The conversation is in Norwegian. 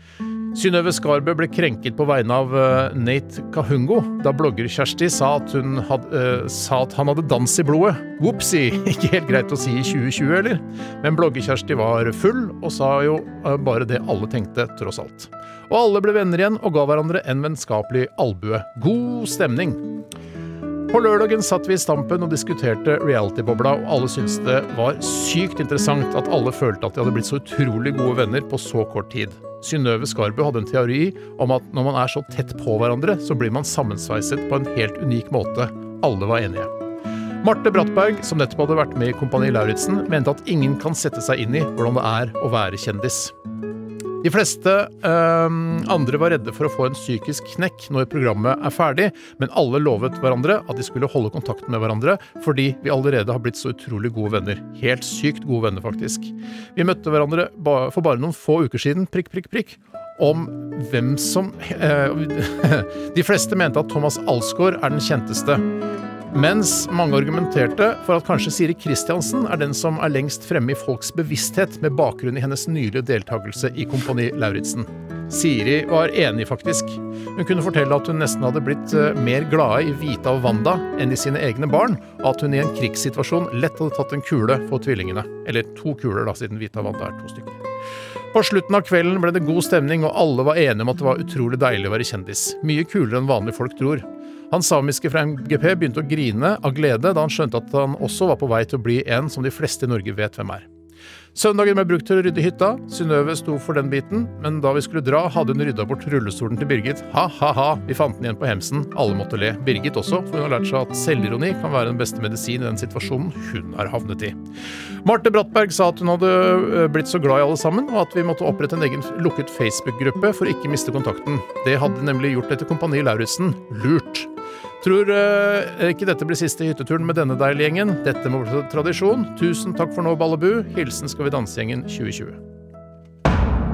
Synnøve Skarbø ble krenket på vegne av eh, Nate Kahungo da blogger Kjersti sa at, hun had, eh, sa at han hadde dans i blodet. Whoopsie! Ikke helt greit å si i 2020, eller? Men blogger-Kjersti var full og sa jo eh, bare det alle tenkte, tross alt. Og alle ble venner igjen og ga hverandre en vennskapelig albue. God stemning. På lørdagen satt vi i Stampen og diskuterte reality-bobla, og alle syntes det var sykt interessant at alle følte at de hadde blitt så utrolig gode venner på så kort tid. Synnøve Skarbø hadde en teori om at når man er så tett på hverandre, så blir man sammensveiset på en helt unik måte. Alle var enige. Marte Brattberg, som nettopp hadde vært med i Kompani Lauritzen, mente at ingen kan sette seg inn i hvordan det er å være kjendis. De fleste øhm, andre var redde for å få en psykisk knekk når programmet er ferdig, men alle lovet hverandre at de skulle holde kontakten med hverandre, fordi vi allerede har blitt så utrolig gode venner. Helt sykt gode venner, faktisk. Vi møtte hverandre ba for bare noen få uker siden, prikk, prikk, prikk, om hvem som eh, De fleste mente at Thomas Alsgaard er den kjenteste. Mens mange argumenterte for at kanskje Siri Kristiansen er den som er lengst fremme i folks bevissthet med bakgrunn i hennes nylige deltakelse i Kompani Lauritzen. Siri var enig, faktisk. Hun kunne fortelle at hun nesten hadde blitt eh, mer glade i Vita og Wanda enn i sine egne barn, og at hun i en krigssituasjon lett hadde tatt en kule for tvillingene. Eller to kuler, da, siden Vita og Wanda er to stykker. På slutten av kvelden ble det god stemning, og alle var enige om at det var utrolig deilig å være kjendis. Mye kulere enn vanlige folk tror. Han samiske fra MGP begynte å grine av glede da han skjønte at han også var på vei til å bli en som de fleste i Norge vet hvem er. Søndagen ble brukt til å rydde hytta. Synnøve sto for den biten, men da vi skulle dra, hadde hun rydda bort rullestolen til Birgit. Ha-ha-ha, vi fant den igjen på hemsen. Alle måtte le. Birgit også, for hun har lært seg at selvironi kan være den beste medisin i den situasjonen hun har havnet i. Marte Brattberg sa at hun hadde ø, blitt så glad i alle sammen, og at vi måtte opprette en egen lukket Facebook-gruppe for å ikke miste kontakten. Det hadde nemlig gjort dette Kompani Lauritzen lurt. Tror eh, ikke dette blir siste hytteturen med denne deilige gjengen. Dette må bli tradisjon. Tusen takk for nå, Ballebu. Hilsen Skal vi danse-gjengen 2020.